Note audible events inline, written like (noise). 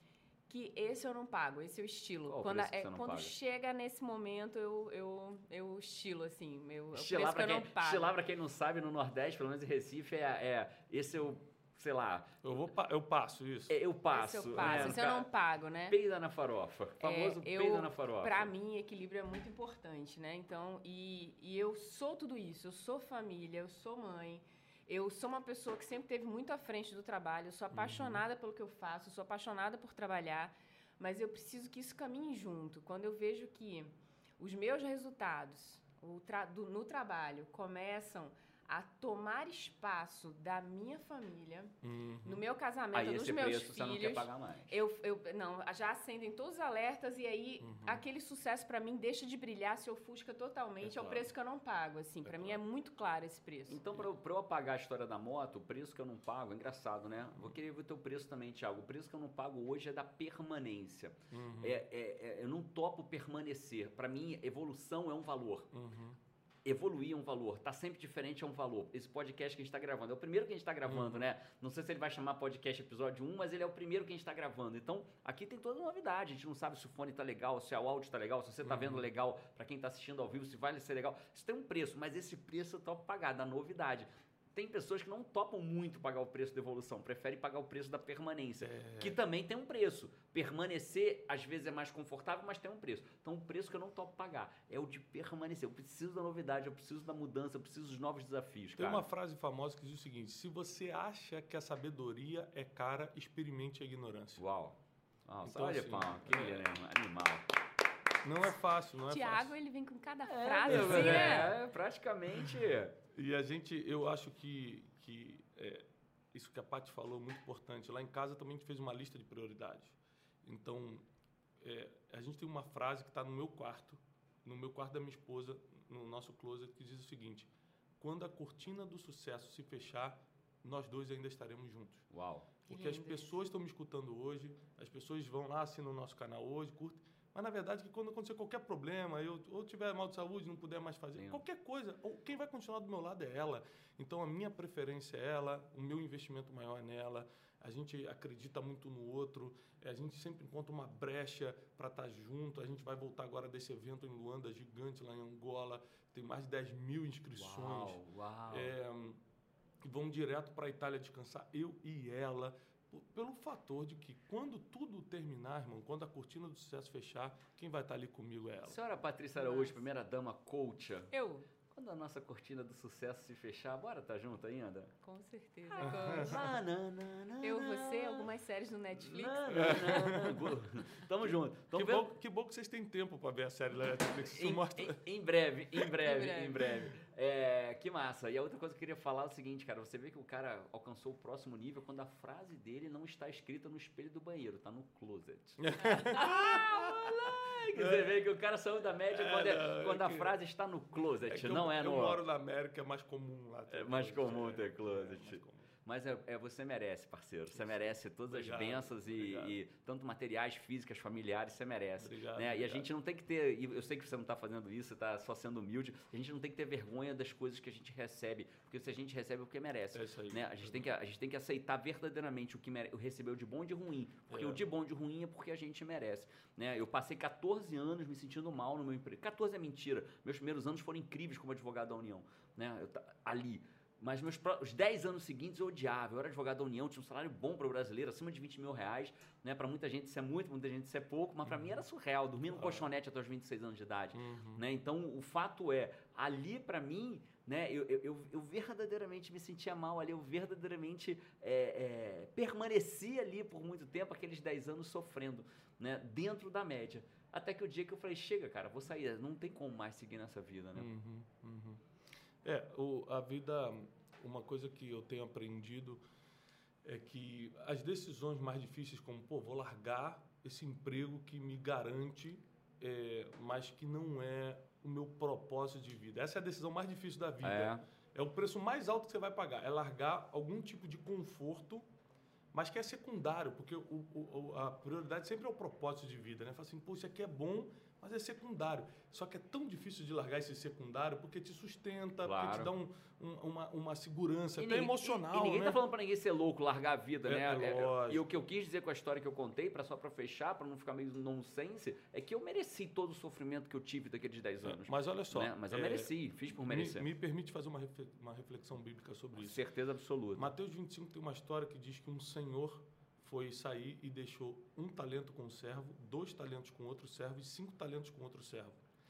que esse eu não pago, esse é o estilo. Qual quando preço que é, você não quando paga? chega nesse momento, eu, eu, eu estilo, assim, é o Estilar pra, eu não quem, pago. estilar pra quem não sabe, no Nordeste, pelo menos em Recife, é, é esse é o, sei lá, Eu, vou, pa- eu passo isso. é, eu passo. Esse eu passo, né? esse eu não pago, né? Peida na farofa. Famoso É, eu- peida na farofa. Pra mim, equilíbrio é muito importante, né? Então, e, e eu sou tudo isso. Eu sou família, eu sou mãe. Eu sou uma pessoa que sempre teve muito à frente do trabalho. Eu sou apaixonada pelo que eu faço, eu sou apaixonada por trabalhar. Mas eu preciso que isso caminhe junto. Quando eu vejo que os meus resultados o tra- do- no trabalho começam a tomar espaço da minha família, Uhum. no meu casamento, Aí dos meus preço filhos. você não quer pagar mais. Eu, eu não, já acendem todos os alertas e aí Uhum. aquele sucesso pra mim deixa de brilhar, se ofusca totalmente, É é, o preço que eu não pago, assim, Pra mim é muito claro esse preço. Então, pra eu, eu apagar a história da moto, o preço que eu não pago, é engraçado, né? Vou querer ver o teu preço também, Thiago. O preço que eu não pago hoje é da permanência. Uhum. É, é- é- eu não topo permanecer. Pra mim, evolução é um valor. Uhum. Evoluir um valor. Tá sempre diferente é um valor. Esse podcast que a gente tá gravando é o primeiro que a gente tá gravando, Uhum. né? Não sei se ele vai chamar podcast episódio 1, mas ele é o primeiro que a gente tá gravando. Então, aqui tem toda novidade. A gente não sabe se o fone tá legal, se o áudio tá legal, se você tá Uhum. vendo legal, pra quem tá assistindo ao vivo, se vai ser legal. Isso tem um preço, mas esse preço eu topo pagar, da novidade. Tem pessoas que não topam muito pagar o preço da evolução, preferem pagar o preço da permanência, É. que também tem um preço. Permanecer, às vezes, é mais confortável, mas tem um preço. Então, o preço que eu não topo pagar é o de permanecer. Eu preciso da novidade, eu preciso da mudança, eu preciso dos novos desafios, Tem cara. uma frase famosa que diz o seguinte: se você acha que a sabedoria é cara, experimente a ignorância. Uau. Uau, Então, olha, assim, pau, que é. animal. Não é fácil, não é Tiago, fácil. ele vem com cada É, frase, meu, assim, né? é, praticamente. E a gente, eu acho que, que é, isso que a Paty falou é muito importante. Lá em casa também a gente fez uma lista de prioridades. Então, é, a gente tem uma frase que está no meu quarto, no meu quarto da minha esposa, no nosso closet, que diz o seguinte: quando a cortina do sucesso se fechar, nós dois ainda estaremos juntos. Uau. Que Porque as pessoas estão me escutando hoje, as pessoas vão lá, assinam o nosso canal hoje, curtem. Mas na verdade, que quando acontecer qualquer problema, eu ou tiver mal de saúde, não puder mais fazer, Sim. qualquer coisa, ou quem vai continuar do meu lado é ela. Então a minha preferência é ela, o meu investimento maior é nela. A gente acredita muito no outro, a gente sempre encontra uma brecha para estar junto. A gente vai voltar agora desse evento em Luanda, gigante lá em Angola, tem mais de 10 mil inscrições Uau, uau. é, vão direto para a Itália descansar, eu e ela, pelo fator de que quando tudo terminar, irmão, quando a cortina do sucesso fechar, quem vai estar ali comigo é ela. Senhora Patrícia Araújo, primeira dama coach. Eu, Quando a nossa cortina do sucesso se fechar, bora tá junto ainda? com certeza. Ah, não, não, não, Eu, você, algumas séries no Netflix. Tamo junto. Tamo Que vendo? bom, que bom que vocês têm tempo para ver a série lá na Netflix. Em, em- (laughs) em breve, em breve, breve. em breve. É, que massa. E a outra coisa que eu queria falar é o seguinte, cara. Você vê que o cara alcançou o próximo nível quando a frase dele não está escrita no espelho do banheiro, tá no closet. (laughs) ah, moleque! Você vê que o cara saiu da média É, quando, é- não, é quando a que- frase está no closet, É não eu, é eu no... moro na América, é mais comum lá. ter É mais closet, comum é. ter closet. É mais comum. Mas é, é- você merece, parceiro. Você merece todas Obrigado, as bênçãos e, obrigado. e tanto materiais, físicas, familiares, você merece. Obrigado, né? E a obrigado. gente não tem que ter. Eu sei que você não está fazendo isso, está só sendo humilde. A gente não tem que ter vergonha das coisas que a gente recebe. Porque se a gente recebe é o que merece. É isso aí. Né? A, gente tem que, a gente tem que aceitar verdadeiramente o que mere, recebeu de bom e de ruim. Porque É. o de bom e de ruim é porque a gente merece. Né? Eu passei 14 anos me sentindo mal no meu emprego. 14 é mentira. Meus primeiros anos foram incríveis como advogado da União. Né? Eu ali. Mas meus os 10 anos seguintes eu odiava. Eu era advogado da União, tinha um salário bom para o brasileiro, acima de 20 mil reais. Né? Para muita gente isso é muito, muita gente isso é pouco, mas para mim era surreal. Dormir num colchonete até os 26 anos de idade. Uhum. Né? Então, o fato é, ali para mim, né, eu, eu, eu- eu verdadeiramente me sentia mal ali, eu verdadeiramente é, é, permaneci ali por muito tempo, aqueles 10 anos sofrendo, né, dentro da média. Até que o dia que eu falei, chega, cara, vou sair, não tem como mais seguir nessa vida, né? É, o, a vida, uma coisa que eu tenho aprendido é que as decisões mais difíceis, como, pô, vou largar esse emprego que me garante, é, mas que não é o meu propósito de vida. Essa é a decisão mais difícil da vida. É. é o preço mais alto que você vai pagar. É largar algum tipo de conforto mas que é secundário, porque o, o, a prioridade sempre é o propósito de vida, né? Fala assim, pô, isso aqui é bom, mas é secundário. Só que é tão difícil de largar esse secundário porque te sustenta, claro. porque te dá um, um, uma, uma segurança, e até ninguém, emocional. E, e ninguém né? tá falando para ninguém ser louco, largar a vida, é, né? É, é, e o que eu quis dizer com a história que eu contei, para só para fechar, para não ficar meio nonsense, é que eu mereci todo o sofrimento que eu tive daqueles 10 anos. Mas olha só. Né? Mas eu é, mereci, fiz por merecer. Me, me, permite fazer uma, uma reflexão bíblica sobre isso. Certeza absoluta. Mateus 25 tem uma história que diz que um senhor foi sair e deixou um talento com um servo, dois talentos com outro servo e cinco talentos com outro servo.